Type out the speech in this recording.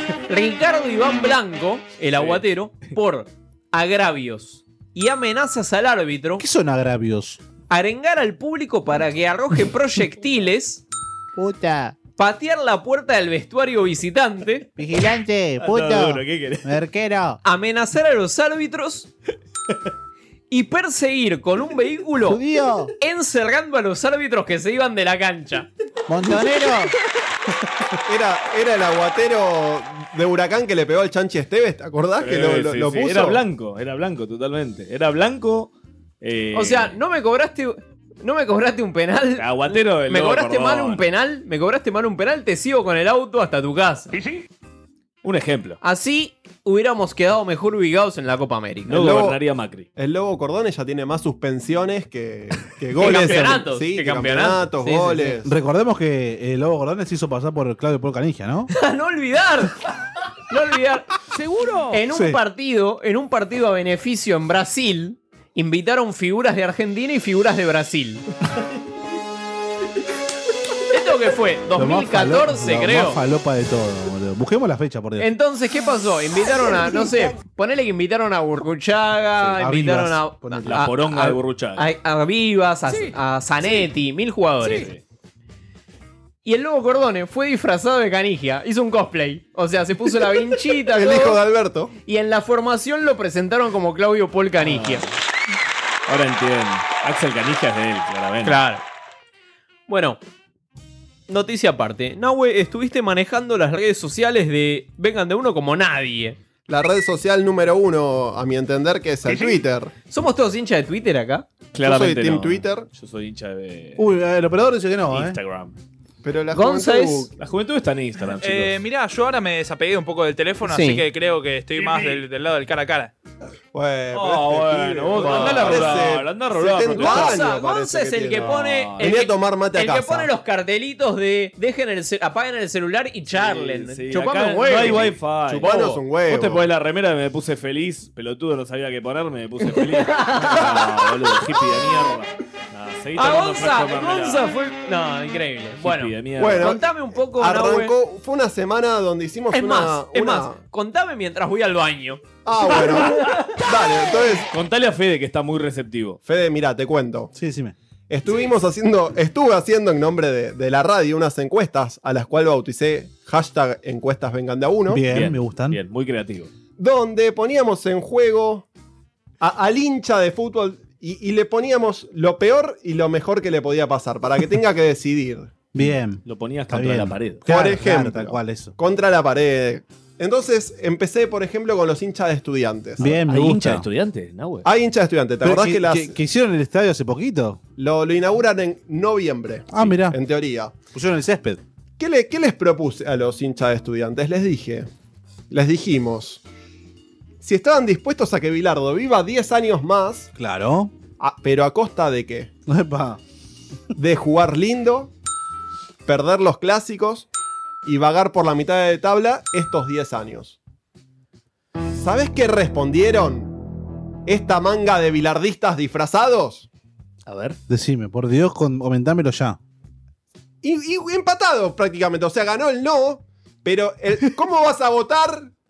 Ricardo Iván Blanco, el aguatero, por agravios y amenazas al árbitro, ¿Qué son agravios? arengar al público para que arroje proyectiles, Puta. patear la puerta del vestuario visitante, Vigilante, Ah, puto. Merquero. amenazar a los árbitros y perseguir con un vehículo Judío. encerrando a los árbitros que se iban de la cancha. Montonero. Era, era el aguatero de Huracán que le pegó al Chanchi Esteves, ¿te acordás que lo, Eh, lo- sí, lo sí, puso? Era blanco, era blanco totalmente. Era blanco. eh, O sea, no me cobraste. No me cobraste un penal. Aguatero del Me Lobo cobraste Cordón. mal un penal. Me cobraste mal un penal. Te sigo con el auto hasta tu casa. un ejemplo. Así hubiéramos quedado mejor ubicados en la Copa América. El Lobo- Macri. El Lobo Cordones ya tiene más suspensiones que, que goles. en- campeonatos, sí, que que campeonatos, campeonatos. Sí, sí, sí. goles. Recordemos que el Lobo Gordón se hizo pasar por Claudio Paul Canija, ¿no? no olvidar. No olvidar. ¿Seguro? En un Sí. partido, en un partido a beneficio en Brasil, invitaron figuras de Argentina y figuras de Brasil. ¿Esto qué fue? Lo más falo- 2014, lo creo. Más falopa de todo, boludo. Busquemos la fecha, por Dios. Entonces, ¿qué pasó? Invitaron a, no sé, ponele que invitaron a Burruchaga, Sí, a invitaron Vivas, a, ponele. La poronga de Burruchaga. A, a Vivas, a, a Zanetti, mil jugadores. Y el Lobo Cordone fue disfrazado de canigia, hizo un cosplay. O sea, se puso la vinchita. El todo, hijo de Alberto. Y en la formación lo presentaron como Claudio Paul Canigia. Ah. Ahora entiendo. Axel Canija es de él, claramente. Claro. Bueno, noticia aparte. Nahue, estuviste manejando las redes sociales de Vengan de Uno como nadie. La red social número uno, a mi entender, que es el Twitter. ¿Somos todos hinchas de Twitter acá? Yo soy Team Twitter. Yo soy hincha de Uy, el operador dice que no, ¿eh? Instagram. Pero la Gonza juventud- La juventud está en Instagram, chicos. Eh, mirá, yo ahora me desapegué un poco del teléfono, Sí. así que creo que estoy más del, del lado del cara a cara. Bueno, este Oh, bueno, vos andá a rural, andá a rural. Gonza, Gonza es el que pone. el Venía que- a tomar mate a El que casa. pone los cartelitos de. Dejen el cel- apaguen el celular y charlen. Sí, Chupame acá un huevo. No hay wifi. Chupanos un huevo. Vos te pones la remera que me puse feliz, pelotudo, no sabía qué ponerme, me puse feliz. no, boludo, hippie de mierda. No, Ah, seguí A tomando Gonza, fresco mermelada. Gonza fue. No, increíble. Bueno, de mierda. Bueno, contame un poco, Nahue. Arrancó, fue una semana donde hicimos Es una. más, es una- más, contame mientras voy al baño. Ah, bueno. Dale, entonces. Contale a Fede que está muy receptivo. Fede, mirá, te cuento. Sí, decime. Estuvimos haciendo, estuve haciendo en nombre de, de la radio unas encuestas a las cuales bauticé hashtag encuestas vengan de a uno. Bien, me gustan. Bien, muy creativo. Donde poníamos en juego a- al hincha de fútbol y, y le poníamos lo peor y lo mejor que le podía pasar para que tenga que decidir. Bien. Lo ponías Está contra bien. la pared. Claro, por claro, ejemplo, tal cual eso. contra la pared. Entonces empecé, por ejemplo, con los hinchas de estudiantes. Bien, me ¿Hay gusta. hincha de estudiantes? No, güey. Hay hinchas de estudiantes. ¿Te Pero acordás que, que las- que- que hicieron el estadio hace poquito? lo, lo inauguran en noviembre? Ah, mirá. En teoría. Pusieron el césped. ¿Qué, le- qué les propuse a los hinchas de estudiantes? Les dije, les dijimos, si estaban dispuestos a que Bilardo viva 10 años más, Claro. a- Ah, pero a costa de qué? Epa. De jugar lindo, perder los clásicos y vagar por la mitad de tabla estos 10 años. ¿Sabés qué respondieron esta manga de bilardistas disfrazados? A ver. Decime, por Dios, con- comentámelo ya. Y, y empatado prácticamente. O sea, ganó el no, pero el- ¿cómo vas a votar